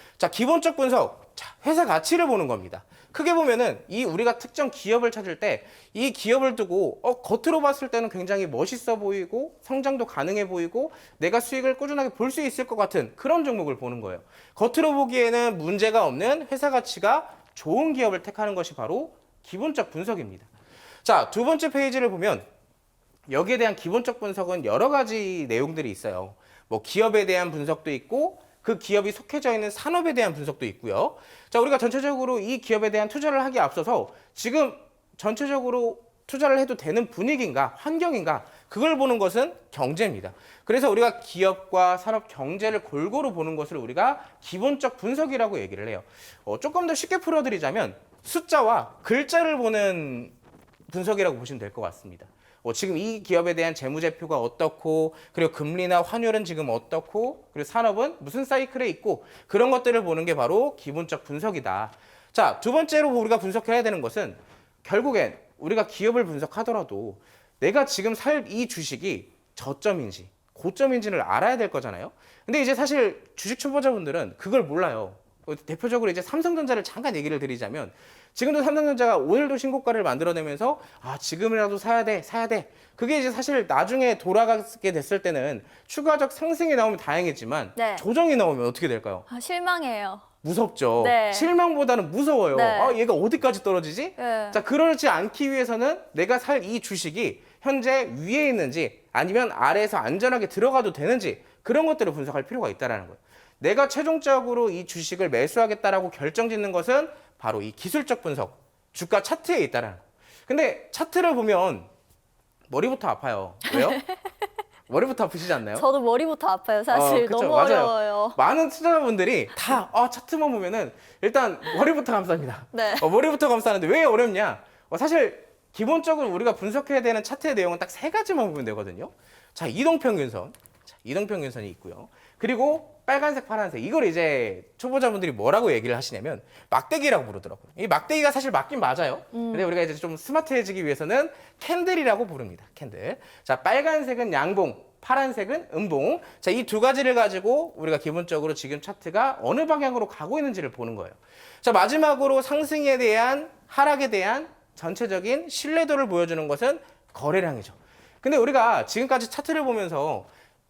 자, 기본적 분석. 자, 회사 가치를 보는 겁니다. 크게 보면은 이 우리가 특정 기업을 찾을 때 이 기업을 두고 어, 겉으로 봤을 때는 굉장히 멋있어 보이고 성장도 가능해 보이고 내가 수익을 꾸준하게 볼 수 있을 것 같은 그런 종목을 보는 거예요. 겉으로 보기에는 문제가 없는 회사 가치가 좋은 기업을 택하는 것이 바로 기본적 분석입니다. 자, 두 번째 페이지를 보면 여기에 대한 기본적 분석은 여러 가지 내용들이 있어요. 뭐 기업에 대한 분석도 있고 그 기업이 속해져 있는 산업에 대한 분석도 있고요. 자, 우리가 전체적으로 이 기업에 대한 투자를 하기에 앞서서 지금 전체적으로 투자를 해도 되는 분위기인가, 환경인가, 그걸 보는 것은 경제입니다. 그래서 우리가 기업과 산업 경제를 골고루 보는 것을 우리가 기본적 분석이라고 얘기를 해요. 어, 조금 더 쉽게 풀어드리자면 숫자와 글자를 보는 분석이라고 보시면 될 것 같습니다. 어, 지금 이 기업에 대한 재무제표가 어떻고 그리고 금리나 환율은 지금 어떻고 그리고 산업은 무슨 사이클에 있고 그런 것들을 보는 게 바로 기본적 분석이다. 자, 두 번째로 우리가 분석해야 되는 것은 결국엔 우리가 기업을 분석하더라도 내가 지금 살 이 주식이 저점인지 고점인지를 알아야 될 거잖아요. 근데 이제 사실 주식 초보자분들은 그걸 몰라요. 어, 대표적으로 이제 삼성전자를 잠깐 얘기를 드리자면 지금도 삼성전자가 오늘도 신고가를 만들어내면서 아 지금이라도 사야 돼 사야 돼 그게 이제 사실 나중에 돌아가게 됐을 때는 추가적 상승이 나오면 다행이지만 네. 조정이 나오면 어떻게 될까요? 아, 실망해요. 무섭죠. 네. 실망보다는 무서워요. 네. 아 얘가 어디까지 떨어지지? 네. 자 그러지 않기 위해서는 내가 살 이 주식이 현재 위에 있는지 아니면 아래에서 안전하게 들어가도 되는지 그런 것들을 분석할 필요가 있다라는 거예요. 내가 최종적으로 이 주식을 매수하겠다라고 결정짓는 것은 바로 이 기술적 분석, 주가 차트에 있다라는 거예요. 근데 차트를 보면 머리부터 아파요. 왜요? 머리부터 아프시지 않나요? 저도 머리부터 아파요. 사실 어, 그쵸, 너무 맞아요. 어려워요. 많은 투자자분들이 다 아, 차트만 보면은 일단 머리부터 감쌉니다. 네. 어, 머리부터 감싸는데 왜 어렵냐? 어, 사실 기본적으로 우리가 분석해야 되는 차트의 내용은 딱 세 가지만 보면 되거든요. 자, 이동평균선. 자, 이동평균선이 있고요. 그리고 빨간색, 파란색. 이걸 이제 초보자분들이 뭐라고 얘기를 하시냐면 막대기라고 부르더라고요. 이 막대기가 사실 맞긴 맞아요. 근데 우리가 이제 좀 스마트해지기 위해서는 캔들이라고 부릅니다. 캔들. 자, 빨간색은 양봉, 파란색은 음봉. 자, 이 두 가지를 가지고 우리가 기본적으로 지금 차트가 어느 방향으로 가고 있는지를 보는 거예요. 자, 마지막으로 상승에 대한 하락에 대한 전체적인 신뢰도를 보여주는 것은 거래량이죠. 근데 우리가 지금까지 차트를 보면서